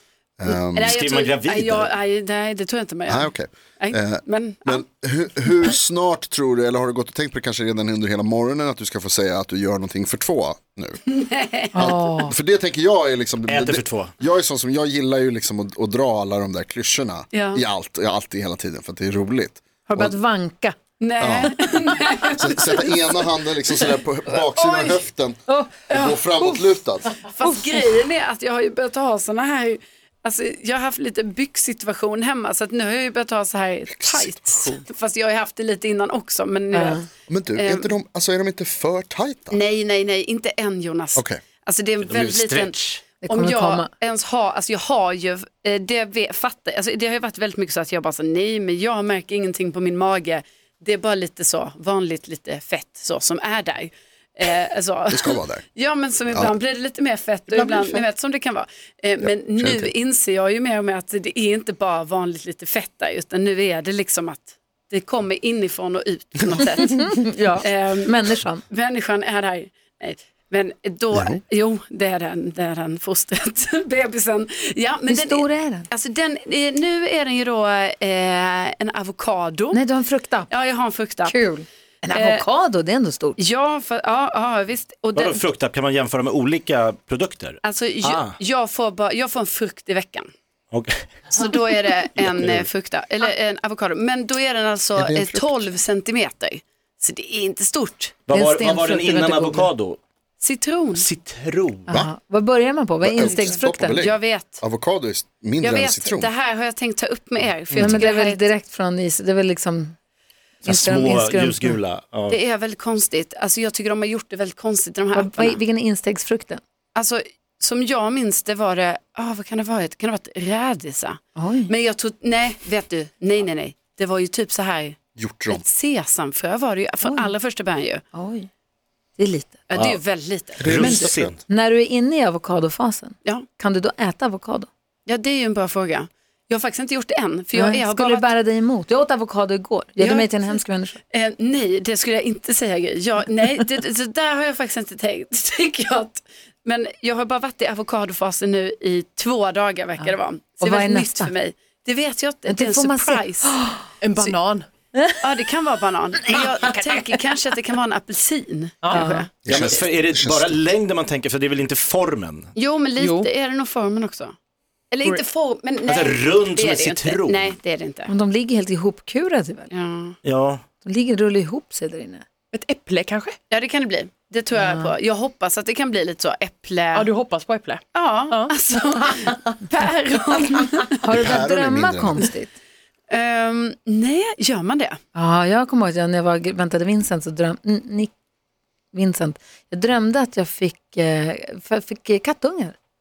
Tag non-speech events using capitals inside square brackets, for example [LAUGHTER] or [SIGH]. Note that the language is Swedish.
Ehm, Nej, jag Skriver tror- man gravid, Nej, jag, eller? Ah, nej, nej, det tror jag inte man nej, gör. okej. Nej, Eh, men, Men hur, hur snart tror du, eller har du gått och tänkt på det kanske redan under hela morgonen att du ska få säga att du gör någonting för två [LAUGHS] nu? Att, för det tänker jag är liksom... det- Äter för det- två. Jag är sån som, jag gillar ju liksom att, att dra alla de där klyschorna Ja. i allt, i alltid hela tiden för att det är roligt. Har du börjat vanka? nej. Så- Sätta ena handen liksom sådär på baksidan av höften och gå framåtlutad. [LAUGHS] Fast grejen är att jag har ju börjat ha såna här, alltså, jag har haft lite byxsituation hemma så att nu har jag ju börjat ha så här tights. Fast jag har ju haft det lite innan också. Men nu, Men du, är, inte de, alltså är de inte för tajta? Nej, nej, nej, inte än Jonas. Okej. Alltså det är en blir väldigt liten... stretch. Det kommer Om jag komma. ens har, alltså jag har ju, eh, det, ve- fattar, alltså det har ju varit väldigt mycket så att jag bara så nej men jag märker ingenting på min mage. Det är bara lite så vanligt lite fett så som är där. Eh, så. Det ska vara där. Ja men som ibland blir det lite mer fett och ibland, ni vet som det kan vara. Eh, men nu till. inser jag ju mer och mer att det är inte bara vanligt lite fett där utan nu är det liksom att det kommer inifrån och ut på något [LAUGHS] sätt. Ja. Ehm, Människan. människan är där. Nej. Men då, jo det är den, det är den, fostret, [LAUGHS] bebisen. Ja, men Hur den stor är den? Alltså den, eh, nu är den ju då eh, en avokado. Nej, du har en fruktapp. Ja, Eh. jag har en fruktapp. Kul. En avokado, det är ändå stort. Ja, för, ja, ja, visst. Och Vadå den, fruktapp, kan man jämföra med olika produkter? alltså, jag, Ah. jag, får bara, jag får en frukt i veckan. Och, Så då är det en eh, frukta, eller en avokado. Men då är den alltså det en eh, frukt? 12 centimeter. Så det är inte stort. vad, en var, vad var den stenfrukt, det innan låter gott. avokado? Citron. Citron. Ja. Vad börjar man på? Vad är Stopp och instegsfrukten? belägg. Jag vet. Avokado är mindre Jag än vet, citron. det här har jag tänkt ta upp med er. För jag Nej, Mm. men tycker det är det, här är väl direkt från is, det är väl liksom... Så här Instagram- Små Instagram- ljusgula. Ja. det är väldigt konstigt. Alltså, jag tycker de har gjort det väldigt konstigt i de här Vad, vad, är- apparna. vilken är instegsfrukten? Alltså, som jag minns det var det, ah vad kan det ha varit? Kan det ha varit rädisa? Oj. Men jag tror, nej, vet du, nej, nej, nej. Det var ju typ så här, Hjortron. ett sesamfrö var det ju från allra första början ju. Oj. Det är lite. Ja, det är ju väldigt lite. Russin. När du är inne i avokadofasen, Ja. kan du då äta avokado? ja, det är ju en bra fråga. Jag har faktiskt inte gjort det än. För jag är, har Skulle bara du bära dig emot? Jag åt avokado igår. Gör du Ja, mig till en precis. hemsk människa? Eh, nej, det skulle jag inte säga. Gry. Jag, nej, det, det, det där har jag faktiskt inte tänkt. [LAUGHS] Tycker jag. att- Men jag har bara varit i avokadofasen nu i två dagar verkar det vara. Så det är vad är väldigt nytt nästa? för mig. Det vet jag inte. Men det Det, är en får man se. surprise. En banan. Ja, det kan vara banan. Men jag tänker kanske att det kan vara en apelsin. Kanske. Ja, men för är det bara längden man tänker, för det är väl inte formen? Jo, men lite Jo. är det nog formen också. Eller inte form, men nej. Alltså, rund det som är en det ju inte. citron. Nej, det är det inte. Men de ligger helt ihopkurade väl? Ja. Ja. De ligger och rullar ihop sig där inne. Ett äpple kanske? ja, det kan det bli. Det tror jag på. Jag hoppas att det kan bli lite så äpple. Ja, du hoppas på äpple. Ja, alltså [LAUGHS] päron. Har du börjat Päron är drömma mindre än- konstigt? Ehm, nej, gör man det? Ja, jag kommer ihåg att jag, när jag var, väntade Vincent så dröm, N- Nick, Vincent, jag drömde att jag fick, eh, för- fick eh, kattungar.